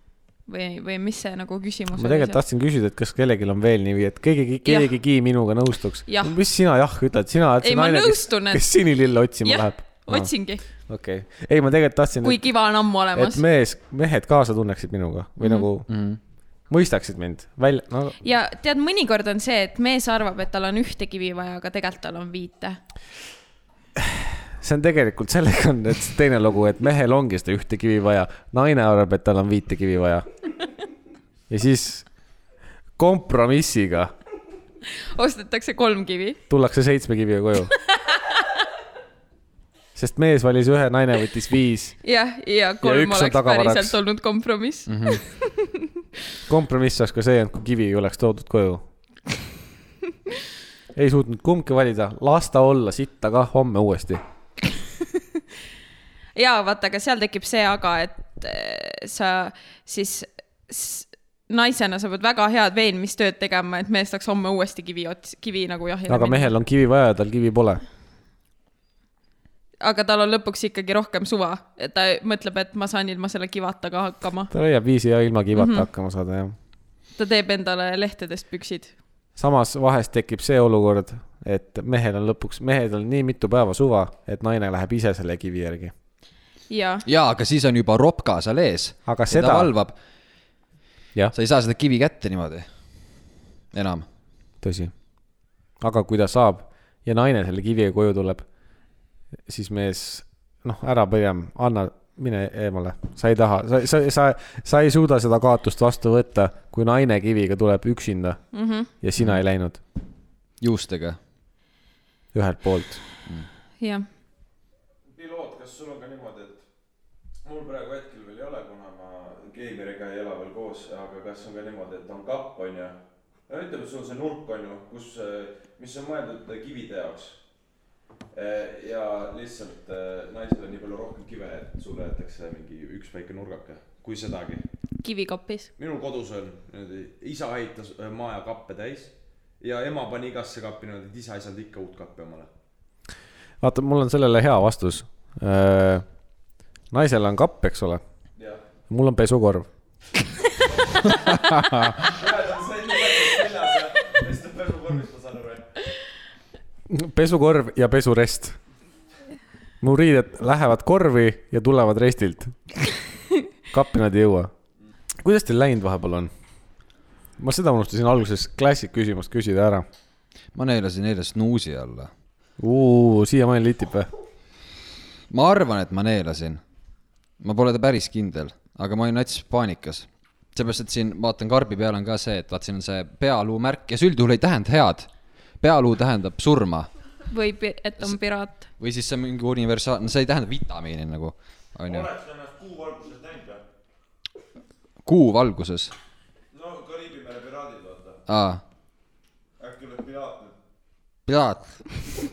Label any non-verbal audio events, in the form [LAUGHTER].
või , või mis see nagu küsimus ma tegelikult ? tahtsin küsida , et kas kellelgi on veel niiviisi , et keegi , Jah. keegigi minuga nõustuks Jah. . mis sina jah ütled , sina oled Ei, see ma naine , kes , nõustun, et- kes sinilille otsima jah läheb ., otsingi , okei , ei , ma tegelikult tahtsin , kui kiva on ammu et olemas . mees , mehed kaasa tunneksid minuga Mhm. või mm -hmm. Mm. nagu mõistaksid mind välja , no ja tead , mõnikord on see , et mees arvab , et tal on ühte kivi vaja , aga tegelikult tal on viite . see on tegelikult sellega on , et teine lugu , et mehel ongi seda ühte kivi vaja , naine arvab , et tal on viite kivi [LAUGHS] vaja . ja siis kompromissiga ostetakse kolm kivi . tullakse seitsme kiviga koju . sest mees valis ühe , naine võttis viis , jah , ja kolm üks on oleks tagavaraks. Mhm. päriselt olnud kompromiss mm . kompromiss oleks ka see , et kui kivi ei oleks toodud koju . ei suutnud kumbki valida , las ta olla , sitta kah homme uuesti -hmm. ja vaata , aga seal tekib see aga , et eh, sa siis s- naisena sa pead väga head veenmistööd tegema , et mees saaks homme uuesti kivi ots- , kivi nagu jahile aga mehel on kivi vaja ja tal kivi pole . aga tal on lõpuks ikkagi rohkem suva , et ta mõtleb , et ma saan ilma selle kivata ka hakkama . ta leiab viisi ja ilma kivata mm -hmm. hakkama saada , jah . ta teeb endale lehtedest püksid . samas vahest tekib see olukord , et mehel on lõpuks , mehel on nii mitu päeva suva , et naine läheb ise selle kivi järgi . ja , jaa , aga siis on juba ropka seal ees . Aga ta seda- valvab , jah , sa ei saa seda kivi kätte niimoodi . enam . tõsi . aga kui ta saab ja naine selle kiviga koju tuleb , siis mees , noh , ära pigem , anna , mine eemale , sa ei taha , sa , sa , sa , sa ei suuda seda kaotust vastu võtta , kui naine kiviga tuleb üksinda mm -hmm. ja sina ei läinud juustega . ühelt poolt . jah . piloot , kas sul on ka niimoodi , et mul praegu hetkel veel ei ole , kuna ma geimeriga ei ela veel koos , aga kas on ka niimoodi , et on kapp , onju . no ütleme , sul see nurk on ju , kus , mis on mõeldud kivide jaoks . ja lihtsalt eh, naisel on nii palju rohkem kive , et sulle jätakse mingi üks väike nurgake , kui sedagi . kivikopis . minul kodus on niimoodi , isa ehitas eh, maja kappe täis ja ema pani igasse kappi niimoodi , et isa ei saanud ikka uut kappi omale . vaata , mul on sellele hea vastus . naisel on kapp , eks ole , jah mul on pesukorv . pesukorv ja pesurest . mu riided lähevad korvi ja tulevad restilt . kappi nad ei jõua . kuidas teil läinud vahepeal on ? ma seda unustasin alguses klassik küsimust küsida ära . ma neelasin eile snuusi alla . siiamaani litib või ? ma arvan , et ma neelasin . ma pole ta päris kindel , aga ma olin nats paanikas . seepärast , et siin vaatan karbi peal on ka see , et vaat siin on see pealuu märk ja see üldjuhul ei tähenda head . pealuu tähendab surma või pi- et on piraat . või siis see on mingi universaal , no see ei tähenda vitamiini nagu , onju . oled sa ennast kuu alguses näinud või ? kuu valguses , no Kariibi mere piraadid vaata , aa , äkki oled piraat nüüd . piraat ,